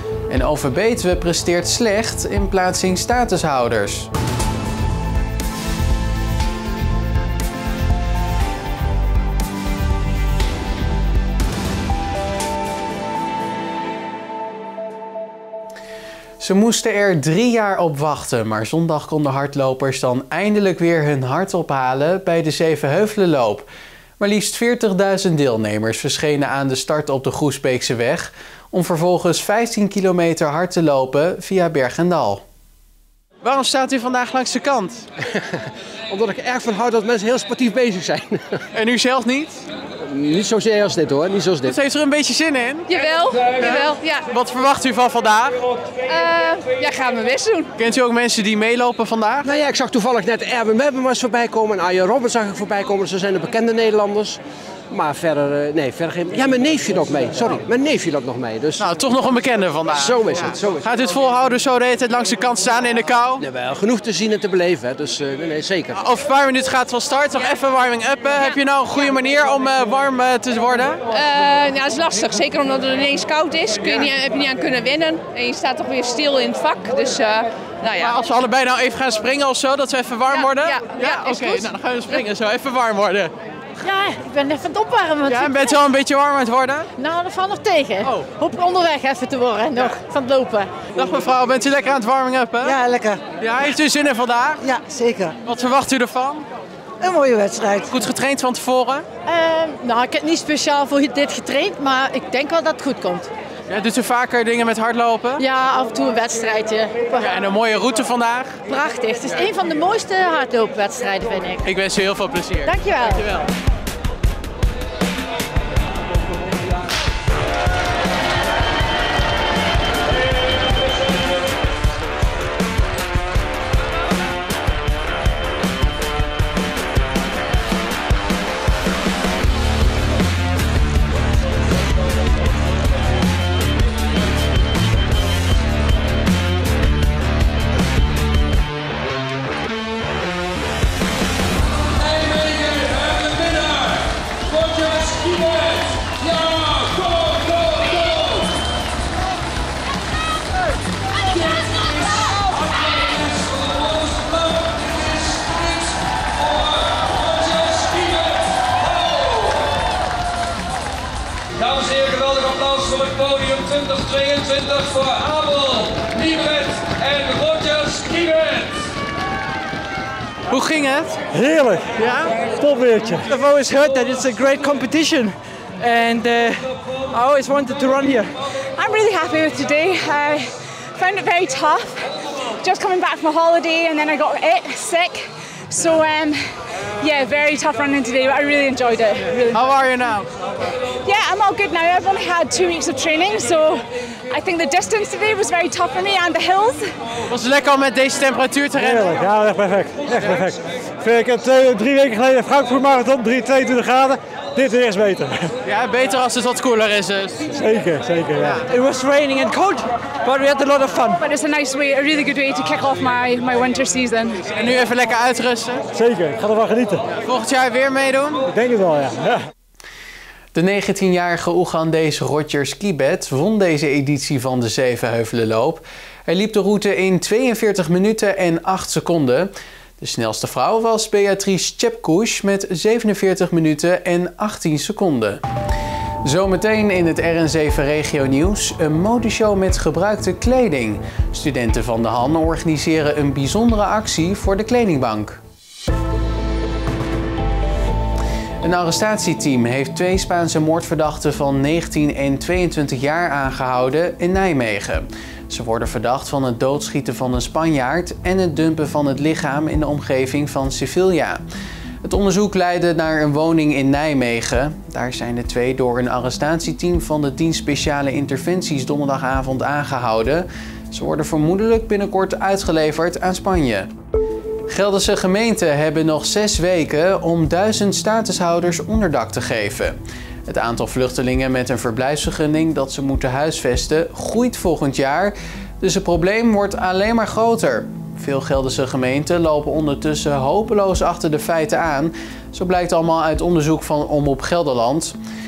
En Overbetuwe presteert slecht in plaatsing statushouders. Ze moesten er drie jaar op wachten, maar zondag konden hardlopers dan eindelijk weer hun hart ophalen bij de Zevenheuvelenloop. Maar liefst 40.000 deelnemers verschenen aan de start op de Groesbeekse weg om vervolgens 15 kilometer hard te lopen via Bergendal. Waarom staat u vandaag langs de kant? Omdat ik erg van houd dat mensen heel sportief bezig zijn. En u zelf niet? Niet zozeer als dit hoor, niet zoals dit. Dus heeft er een beetje zin in? Jawel, jawel, ja. Wat verwacht u van vandaag? Uh, ja, gaan we best doen. Kent u ook mensen die meelopen vandaag? Nou ja, ik zag toevallig net Erwin Webber voorbij komen en Arjen Robben zag ik voorbij komen. Ze zijn de bekende Nederlanders. Maar verder, eh, nee, verder geen... Ja, mijn neefje loopt mee. Sorry, mijn neefje loopt nog mee. Dus... Nou, toch nog een bekende vandaag. Zo is het, zo is het. Gaat u het volhouden zo de hele tijd langs de kant staan in de kou? Nee, wel genoeg te zien en te beleven, hè. dus uh, nee, zeker. Over een paar minuten gaat het van start. Nog even warming up. Heb je nou een goede manier om uh, warm te worden? nou, dat is lastig. Zeker omdat het ineens koud is. Kun je niet, heb je niet aan kunnen winnen. En je staat toch weer stil in het vak. Dus nou ja. Maar als we allebei nou even gaan springen of zo, dat we even warm ja, worden? Ja, ja, oké. Nou, dan gaan we springen. Zo, even warm worden. Ja, ik ben even aan het opwarmen. Ja, en bent u al een beetje warm aan het worden? Nou, dat valt nog tegen. Oh. Hoop onderweg even te worden nog, van het lopen. Dag mevrouw, bent u lekker aan het warming up, hè? Ja, lekker. Ja, heeft u zin in vandaag? Ja, zeker. Wat verwacht u ervan? Een mooie wedstrijd. Goed getraind van tevoren? Uh, nou, ik heb niet speciaal voor dit getraind, maar ik denk wel dat het goed komt. Ja, doet u vaker dingen met hardlopen? Ja, af en toe een wedstrijdje. Ja, en een mooie route vandaag? Prachtig. Het is een van de mooiste hardloopwedstrijden, vind ik. Ik wens u heel veel plezier. Dankjewel. Dankjewel. Hoe ging het? Heerlijk. Ja? Topweertje. I've always heard that it's a great competition and uh, I always wanted to run here. I'm really happy with today. I found it very tough. Just coming back from a holiday and then I got it sick. So um, yeah, very tough running today, but I really enjoyed it. Really. How are you now? Yeah, I'm all good now. I've only had two weeks of training, so I think the distance today was very tough for me and the hills. Was het lekker om met deze temperatuur te rennen? Heerlijk, ja, echt perfect. Echt perfect. Ik heb twee, drie weken geleden Frankfurt Marathon, 3, 22 graden. Dit weer is beter. Ja, beter als het wat koeler is dus. Zeker, zeker, ja. It was raining and cold, but we had a lot of fun. But it's a nice way, a really good way to kick off my, my winter season. En nu even lekker uitrusten. Zeker, ik ga ervan genieten. Volgend jaar weer meedoen? Ik denk het wel, ja. ja. De 19-jarige Oegandese Rogers Kibet won deze editie van de Zevenheuvelenloop. Hij liep de route in 42 minuten en 8 seconden. De snelste vrouw was Beatrice Tjepkoes met 47 minuten en 18 seconden. Zometeen in het RN7 Regio Nieuws een modeshow met gebruikte kleding. Studenten van de Han organiseren een bijzondere actie voor de kledingbank. Een arrestatieteam heeft twee Spaanse moordverdachten van 19 en 22 jaar aangehouden in Nijmegen. Ze worden verdacht van het doodschieten van een Spanjaard en het dumpen van het lichaam in de omgeving van Sevilla. Het onderzoek leidde naar een woning in Nijmegen. Daar zijn de twee door een arrestatieteam van de dienst speciale interventies donderdagavond aangehouden. Ze worden vermoedelijk binnenkort uitgeleverd aan Spanje. Gelderse gemeenten hebben nog zes weken om duizend statushouders onderdak te geven. Het aantal vluchtelingen met een verblijfsvergunning dat ze moeten huisvesten groeit volgend jaar, dus het probleem wordt alleen maar groter. Veel Gelderse gemeenten lopen ondertussen hopeloos achter de feiten aan. Zo blijkt allemaal uit onderzoek van Omroep Gelderland.